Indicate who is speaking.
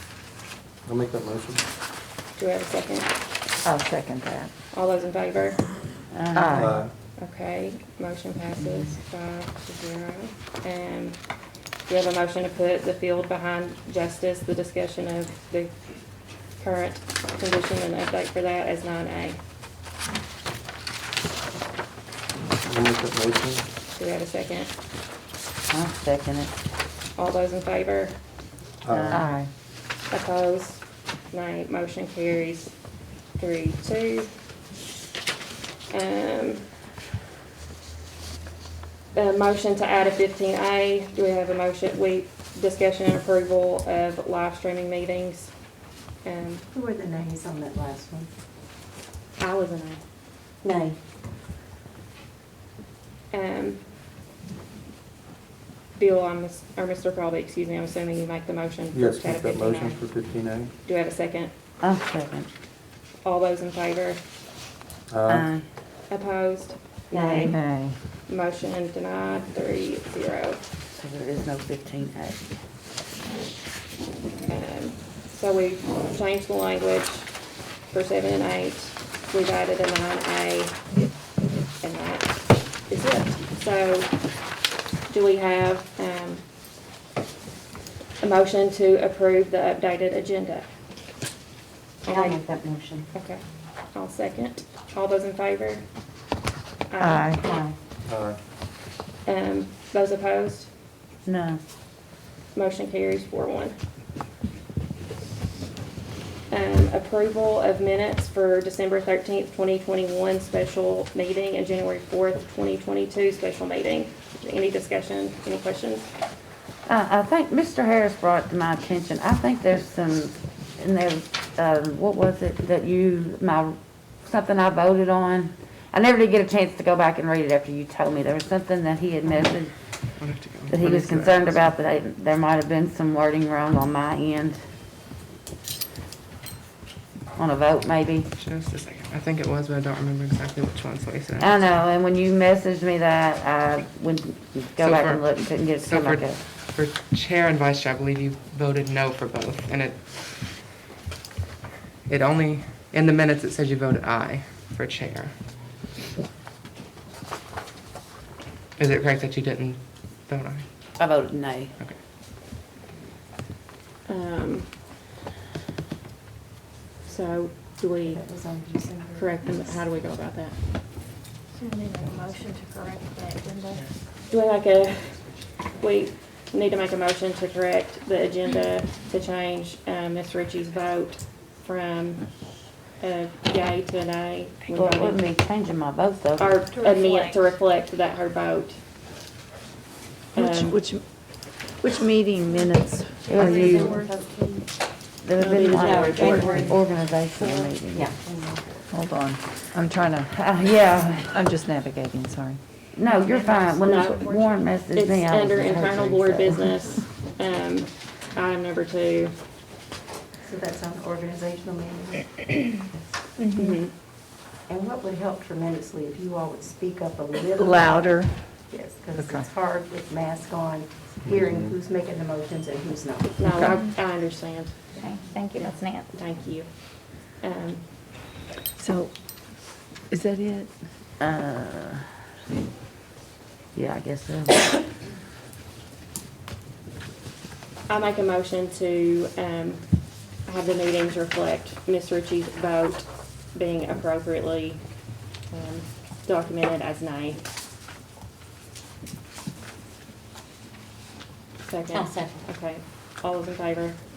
Speaker 1: I'll make that motion.
Speaker 2: Do we have a second?
Speaker 3: I'll second that.
Speaker 2: All those in favor?
Speaker 4: Uh,
Speaker 5: Ah.
Speaker 1: Uh,
Speaker 3: Aye.
Speaker 2: Okay, motion passes five to zero. And we have a motion to put the field behind justice, the discussion of the current condition and update for that as nine A.
Speaker 1: I'll make that motion.
Speaker 2: Do we have a second?
Speaker 3: I'll second it.
Speaker 2: All those in favor?
Speaker 1: Uh,
Speaker 3: Aye.
Speaker 2: Opposed? Nay. Motion carries three, two. Um, a motion to add a fifteen A. Do we have a motion, we, discussion and approval of live streaming meetings? Um,
Speaker 4: Who were the nays on that last one?
Speaker 2: I was an
Speaker 4: Nay.
Speaker 2: aye. Um, Bill, I'm, or Mr. Crowley, excuse me, I'm assuming you make the motion. for
Speaker 1: Yes,
Speaker 2: to add
Speaker 1: make
Speaker 2: a
Speaker 1: that
Speaker 2: 15A.
Speaker 1: motion for fifteen A.
Speaker 2: Do we have a second?
Speaker 3: I'll second.
Speaker 2: All those in favor?
Speaker 1: Uh,
Speaker 3: Aye.
Speaker 2: Opposed?
Speaker 4: Nay.
Speaker 3: Nay.
Speaker 2: Motion denied, three zero.
Speaker 3: So there is no fifteen A.
Speaker 2: Um, So we changed the language for seven and eight. We've added a nine A. And that is it. So do we have, um, a motion to approve the updated agenda?
Speaker 4: I'll make that motion.
Speaker 2: Okay, I'll second. All those in favor?
Speaker 3: Aye.
Speaker 4: Aye.
Speaker 1: Aye.
Speaker 2: Um, those opposed?
Speaker 3: No.
Speaker 2: Motion carries four one. Um, approval of minutes for December thirteenth, twenty twenty-one special meeting and January fourth, twenty twenty-two special meeting. Any discussion, any questions?
Speaker 3: Uh, I think Mr. Harris brought to my attention, I think there's some, in there, uh, what was it that you, my, something I voted on? I never did get a chance to go back and read it after you told me. There was something that he had messaged that he was concerned about, that I, there might have been some wording wrong on my end. On a vote, maybe.
Speaker 6: Just a second. I think it was, but I don't remember exactly which one, so I said.
Speaker 3: I know, and when you messaged me that, I wouldn't go
Speaker 6: So
Speaker 3: back
Speaker 6: for-
Speaker 3: and look, couldn't get it to
Speaker 6: So
Speaker 3: my
Speaker 6: for,
Speaker 3: gut.
Speaker 6: for chair and vice chair, I believe you voted no for both, and it, it only, in the minutes, it says you voted aye for chair. Is it correct that you didn't vote aye?
Speaker 3: I voted nay.
Speaker 6: Okay.
Speaker 2: Um, so do we
Speaker 4: That was on December.
Speaker 2: correct them? How do we go about that?
Speaker 7: So we need a motion to correct that agenda.
Speaker 2: Do we like a, we need to make a motion to correct the agenda to change, um, Ms. Ritchie's vote from a yay to an nay? when
Speaker 3: Well, it
Speaker 2: voting.
Speaker 3: wouldn't be changing my vote though.
Speaker 2: Or
Speaker 7: To
Speaker 2: amend, to
Speaker 7: reflect.
Speaker 2: reflect that her vote.
Speaker 5: Which,
Speaker 2: Um,
Speaker 5: which, which meeting minutes
Speaker 3: It
Speaker 5: are
Speaker 3: was you-
Speaker 5: you?
Speaker 4: December 13th.
Speaker 3: There was
Speaker 2: No, it
Speaker 3: been
Speaker 2: was
Speaker 3: one
Speaker 4: our
Speaker 3: or-
Speaker 4: January.
Speaker 3: organizational meeting.
Speaker 4: Yeah.
Speaker 5: Hold on, I'm trying to,
Speaker 3: Uh, yeah,
Speaker 5: I'm just navigating, sorry.
Speaker 3: no, you're fine. When
Speaker 2: No.
Speaker 3: Warren messaged
Speaker 2: It's
Speaker 3: me, I was
Speaker 2: under
Speaker 3: in surgery,
Speaker 2: internal board
Speaker 3: so-
Speaker 2: business, um, item number two.
Speaker 4: So that's on organizational meeting.
Speaker 3: Mm-hmm.
Speaker 2: Mm-hmm.
Speaker 4: And what would help tremendously if you all would speak up a little.
Speaker 5: Louder.
Speaker 4: Yes, because
Speaker 5: Okay. Mm-hmm.
Speaker 4: it's hard with mask on, hearing who's making the motions and who's not.
Speaker 2: No, I, I understand.
Speaker 7: Okay, thank you, Ms. Nance.
Speaker 2: Thank you. Um,
Speaker 5: So, is that it?
Speaker 3: Uh, Yeah, I guess so.
Speaker 2: I make a motion to, um, have the meetings reflect Ms. Ritchie's vote being appropriately, um, documented as nay. Second.
Speaker 4: I'll second.
Speaker 2: Okay, all those in favor?